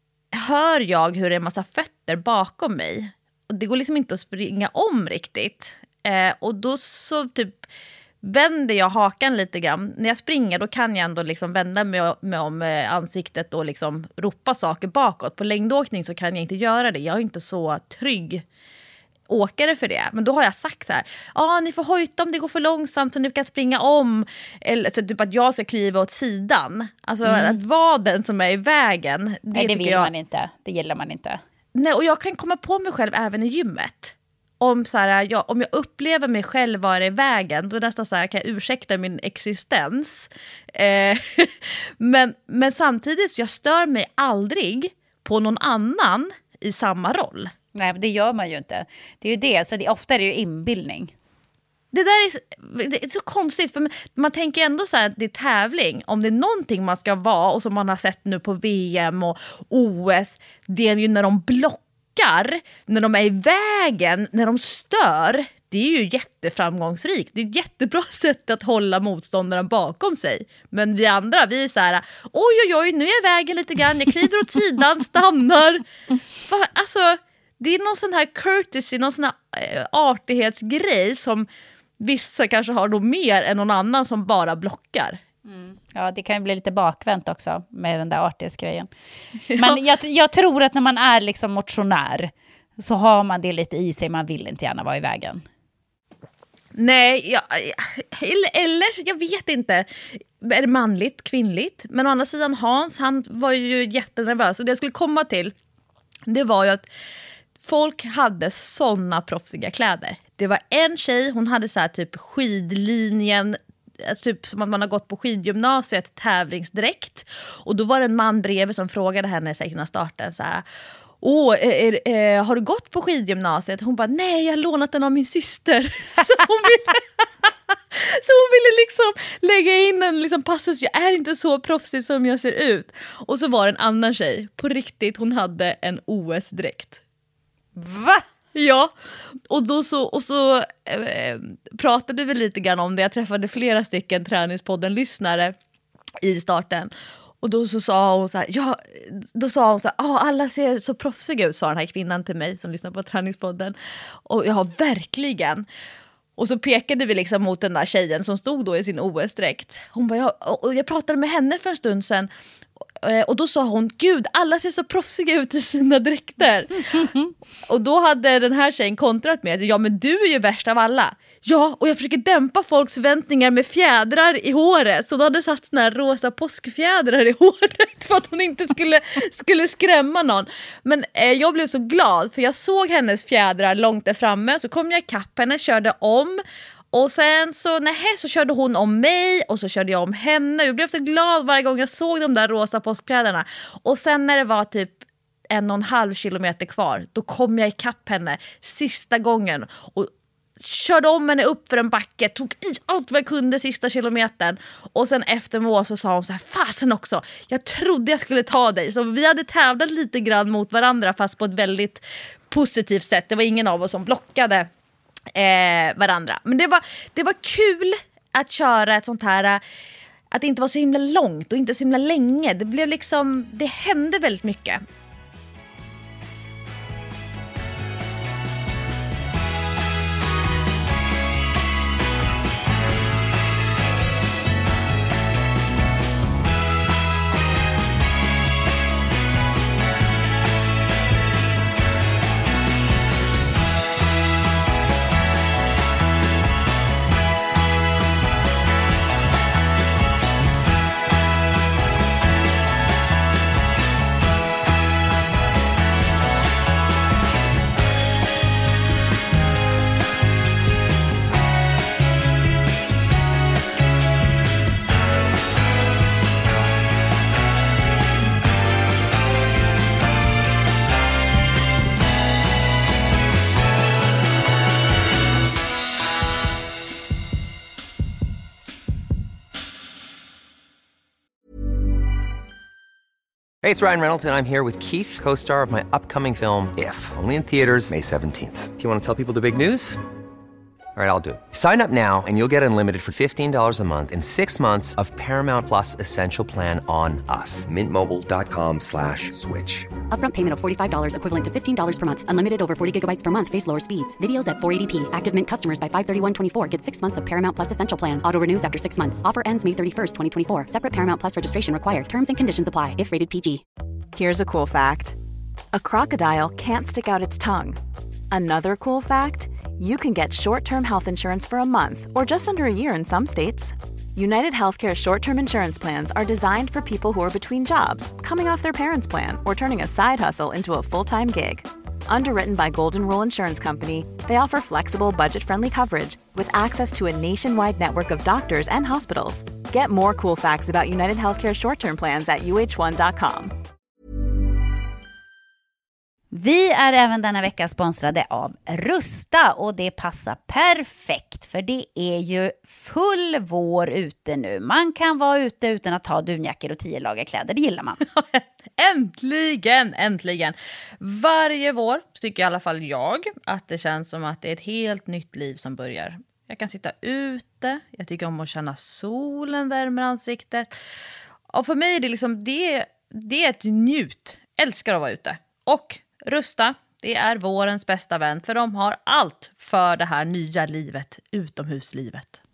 hör jag hur det är en massa fötter bakom mig. Och det går liksom inte att springa om riktigt. Eh, och då så typ vänder jag hakan lite grann, när jag springer då kan jag ändå liksom vända mig, mig om eh, ansiktet och liksom ropa saker bakåt. På längdåkning så kan jag inte göra det, jag är inte så trygg åkare för det. Men då har jag sagt så här, ah, ni får hojta om det går för långsamt så ni kan springa om. Eller så typ att jag ska kliva åt sidan. Alltså mm. att vara den som är i vägen. Det Nej det vill jag... man inte, det gillar man inte. Nej och jag kan komma på mig själv även i gymmet om, så här, jag, om jag upplever mig själv vara i vägen, då nästan så här, kan jag ursäkta min existens. Eh, men, men samtidigt, jag stör mig aldrig på någon annan i samma roll. Nej, det gör man ju inte. Det är ju det, så det, ofta är det ju inbildning. Det där är, det är så konstigt, för man, tänker ändå så här, det är tävling. Om det är någonting man ska vara, och som man har sett nu på VM och OS, det är ju när de blockar backar, när de är i vägen, när de stör, det är ju jätteframgångsrikt. Det är ett jättebra sätt att hålla motståndaren bakom sig. Men vi andra, vi är så här, oj oj oj, nu är jag i vägen lite grann, jag kliver åt sidan, stannar. Alltså, det är någon sån här courtesy, någon sån här äh, artighetsgrej som vissa kanske har då mer än någon annan som bara blockar. Mm. Ja, det kan ju bli lite bakvänt också med den där artighetsgrejen. Men jag, jag, tror att när man är liksom motionär så har man det lite i sig, man vill inte gärna vara i vägen. Nej, ja, eller, eller jag vet inte. Är det manligt, kvinnligt? Men å andra sidan Hans, han var ju jättenervös. Och det jag skulle komma till, det var ju att folk hade såna proffsiga kläder. Det var en tjej, hon hade så här typ skidlinjen alltså typ som att man har gått på skidgymnasiet, tävlingsdräkt. Och då var det en man bredvid som frågade henne så här, innan starten så här, Åh, är, är, eh, har du gått på skidgymnasiet? Hon bara, nej jag har lånat den av min syster. så hon ville, så hon ville liksom lägga in en liksom passus, jag är inte så proffsig som jag ser ut. Och så var det en annan tjej, på riktigt, hon hade en OS-dräkt. Va? Ja, och då så, och så eh, pratade vi lite grann om det. Jag träffade flera stycken Träningspodden-lyssnare i starten. Och då så sa hon så här, ja, då sa hon så här, ah, alla ser så proffsiga ut, sa den här kvinnan till mig som lyssnar på Träningspodden. Och ja, verkligen. Och så pekade vi liksom mot den där tjejen som stod då i sin OS-dräkt. Hon bara, ja, och jag pratade med henne för en stund sedan och då sa hon, gud alla ser så proffsiga ut i sina dräkter. och då hade den här tjejen kontrat med, ja men du är ju värst av alla. Ja, och jag försöker dämpa folks förväntningar med fjädrar i håret. Så hon hade satt såna här rosa påskfjädrar i håret för att hon inte skulle, skulle skrämma någon. Men eh, jag blev så glad för jag såg hennes fjädrar långt där framme, så kom jag ikapp henne, körde om och sen så, nej, så körde hon om mig och så körde jag om henne. Jag blev så glad varje gång jag såg de där rosa påskkläderna. Och sen när det var typ en och en halv kilometer kvar, då kom jag ikapp henne sista gången. Och körde om henne upp för en backe, tog i allt vad jag kunde sista kilometern. Och sen efter mål så sa hon så här, fasen också, jag trodde jag skulle ta dig. Så vi hade tävlat lite grann mot varandra fast på ett väldigt positivt sätt. Det var ingen av oss som blockade eh, varandra. Men det var, det var kul att köra ett sånt här eh, att det inte var så himla långt och inte så himla länge. Det blev liksom, det hände väldigt mycket. Hey, it's Ryan Reynolds, and I'm here with Keith, co star of my upcoming film, If, only in theaters, May 17th. Do you want to tell people the big news? All right, I'll do it. Sign up now and you'll get unlimited for $15 a month in six months of Paramount Plus Essential Plan on us. Mintmobile.com slash switch. Upfront payment of $45 equivalent to $15 per month. Unlimited over 40 gigabytes per month. Face lower speeds. Videos at 480p. Active Mint customers by 531.24 get six months of Paramount Plus Essential Plan. Auto renews after six months. Offer ends May 31st, 2024. Separate Paramount Plus registration required. Terms and conditions apply if rated PG. Here's a cool fact a crocodile can't stick out its tongue. Another cool fact you can get short term health insurance for a month or just under a year in some states. United Healthcare short term insurance plans are designed for people who are between jobs, coming off their parents' plan, or turning a side hustle into a full time gig. Underwritten by Golden Rule Insurance Company, they offer flexible, budget friendly coverage with access to a nationwide network of doctors and hospitals. Get more cool facts about United Healthcare short term plans at uh1.com. Vi är även denna vecka sponsrade av Rusta och det passar perfekt för det är ju full vår ute nu. Man kan vara ute utan att ha dunjackor och tio lager kläder, det gillar man. äntligen, äntligen! Varje vår tycker i alla fall jag att det känns som att det är ett helt nytt liv som börjar. Jag kan sitta ute, jag tycker om att känna solen värmer ansiktet. Och för mig är det liksom, det, det är ett njut. Älskar att vara ute. Och Rusta, det är vårens bästa vän för de har allt för det här nya livet, utomhuslivet.